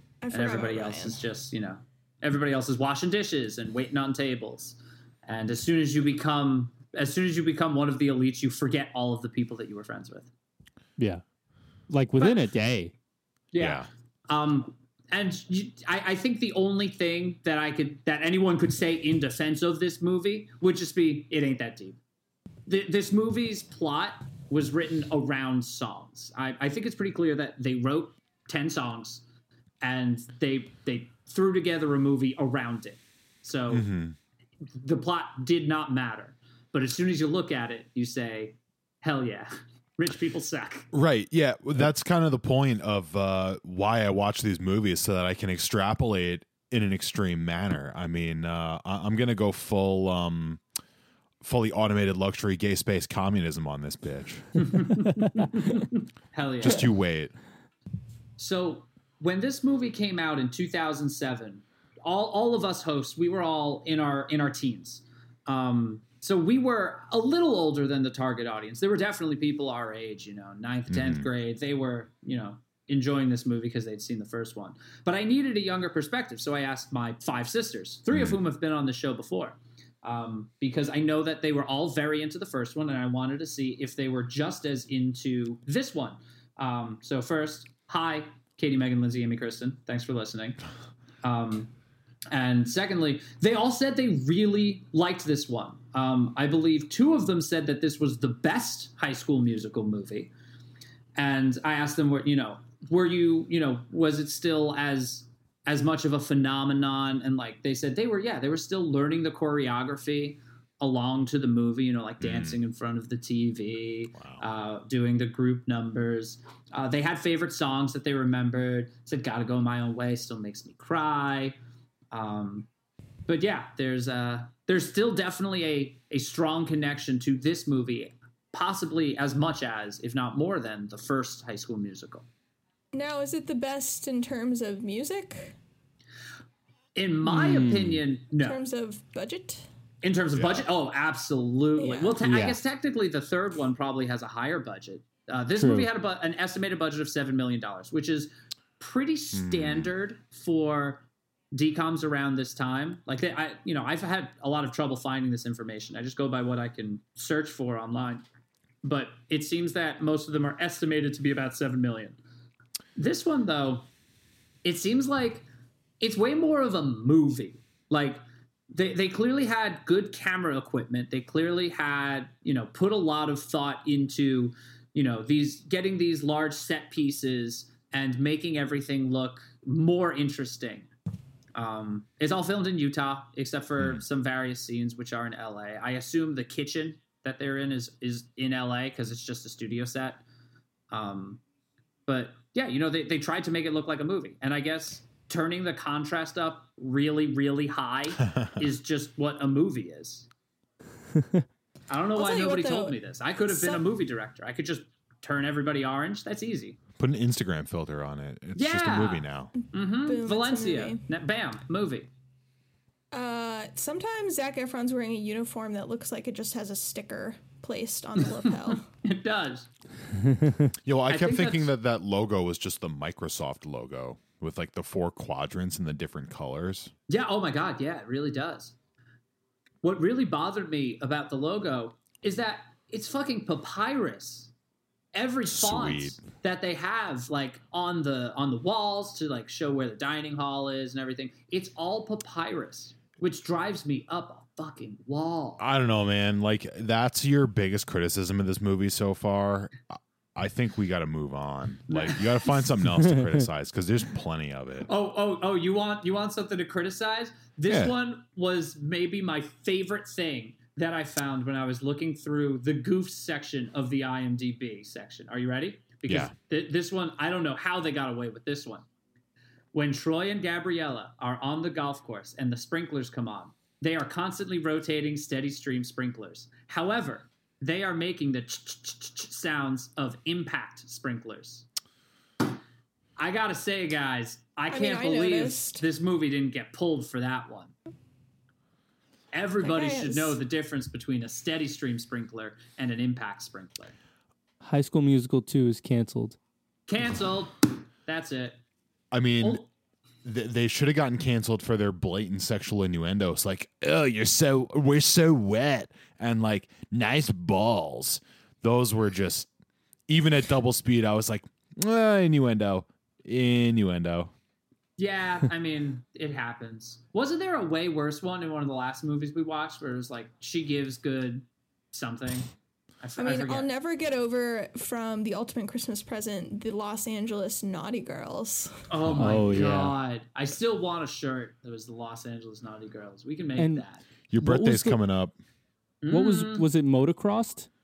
And everybody else Ryan. is just you know everybody else is washing dishes and waiting on tables and as soon as you become as soon as you become one of the elites you forget all of the people that you were friends with Yeah. Like within a day. yeah, um and you, I, I think the only thing that i could that anyone could say in defense of this movie would just be it ain't that deep Th- this movie's plot was written around songs I, I think it's pretty clear that they wrote 10 songs and they they threw together a movie around it. So the plot did not matter. But as soon as you look at it, you say, "Hell yeah!" Rich people suck. Right. Yeah. That's kind of the point of uh, why I watch these movies so that I can extrapolate in an extreme manner. I mean, uh, I- I'm going to go full, um, fully automated luxury gay space communism on this bitch. Hell yeah. Just you wait. So when this movie came out in 2007, all all of us hosts, we were all in our in our teens. Um, so we were a little older than the target audience. There were definitely people our age, you know, ninth, 10th grade. They were, you know, enjoying this movie because they'd seen the first one. But I needed a younger perspective, so I asked my five sisters, three of whom have been on the show before. Um, because I know that they were all very into the first one, and I wanted to see if they were just as into this one. Um, so first, hi, Katie, Megan, Lindsay, Amy, Kristen. Thanks for listening. Um, and secondly, they all said they really liked this one. Um, I believe two of them said that this was the best High School Musical movie. And I asked them, what you know, were you, you know, was it still as as much of a phenomenon? And like they said, they were, yeah, they were still learning the choreography along to the movie. You know, like dancing in front of the TV, uh, doing the group numbers. Uh, they had favorite songs that they remembered. Said "Gotta Go My Own Way" still makes me cry. Um, but yeah, there's uh there's still definitely a a strong connection to this movie, possibly as much as, if not more than, the first High School Musical. Now, is it the best in terms of music? In my opinion, no. In terms of budget? In terms of budget, oh, absolutely. Yeah. Well, te- I guess technically the third one probably has a higher budget. Uh, this True. movie had a bu- an estimated budget of seven million dollars, which is pretty standard for DCOMs around this time. Like, they, I, you know, I've had a lot of trouble finding this information. I just go by what I can search for online, but it seems that most of them are estimated to be about seven million. This one, though, it seems like it's way more of a movie. Like they they clearly had good camera equipment. They clearly had, you know, put a lot of thought into, you know, these getting these large set pieces and making everything look more interesting. Um, it's all filmed in Utah, except for some various scenes which are in LA. I assume the kitchen that they're in is is in LA because it's just a studio set. Um, but yeah, you know, they, they tried to make it look like a movie. And I guess turning the contrast up really, really high is just what a movie is. I don't know I'll why nobody what, told me this. I could have been a movie director. I could just turn everybody orange. That's easy. Put an Instagram filter on it. It's just a movie now. hmm Boom, Valencia. movie. Bam. Movie. Uh, sometimes Zac Efron's wearing a uniform that looks like it just has a sticker placed on the lapel. It does. Yeah, well, I, I kept think thinking that's- that that logo was just the Microsoft logo with like the four quadrants and the different colors. Yeah. Oh my God. Yeah, it really does. What really bothered me about the logo is that it's fucking papyrus. Every font Sweet. that they have, like on the on the walls to like show where the dining hall is and everything, it's all papyrus, which drives me up a fucking wall. I don't know, man. Like that's your biggest criticism of this movie so far. I- think we got to move on. Like you got to find something else to criticize because there's plenty of it. Oh, oh, oh! You want you want something to criticize? This Yeah. one was maybe my favorite thing that I found when I was looking through the goof section of the IMDb section. Are you ready? Because Yeah. th- this one, I don't know how they got away with this one. When Troy and Gabriella are on the golf course and the sprinklers come on, they are constantly rotating steady stream sprinklers. However, they are making the ch- ch- ch- ch- sounds of impact sprinklers. I gotta say, guys, I mean, can't I believe noticed. this movie didn't get pulled for that one. Everybody should know the difference between a steady stream sprinkler and an impact sprinkler. High School Musical 2 is canceled. Canceled. That's it. I mean, th- they should have gotten canceled for their blatant sexual innuendos, like "Oh, you're so we're so wet," and like "nice balls." Those were just even at double speed. I was like, eh, innuendo, innuendo. yeah, I mean, it happens. Wasn't there a way worse one in one of the last movies we watched where it was like she gives good something? I, f- I I mean, forget. I'll never get over from the ultimate Christmas present the Los Angeles Naughty Girls. oh my Oh, yeah. god! I still want a shirt that was the Los Angeles Naughty Girls. We can make And- that. Your birthday's the- coming up. What was Mm. was it motocrossed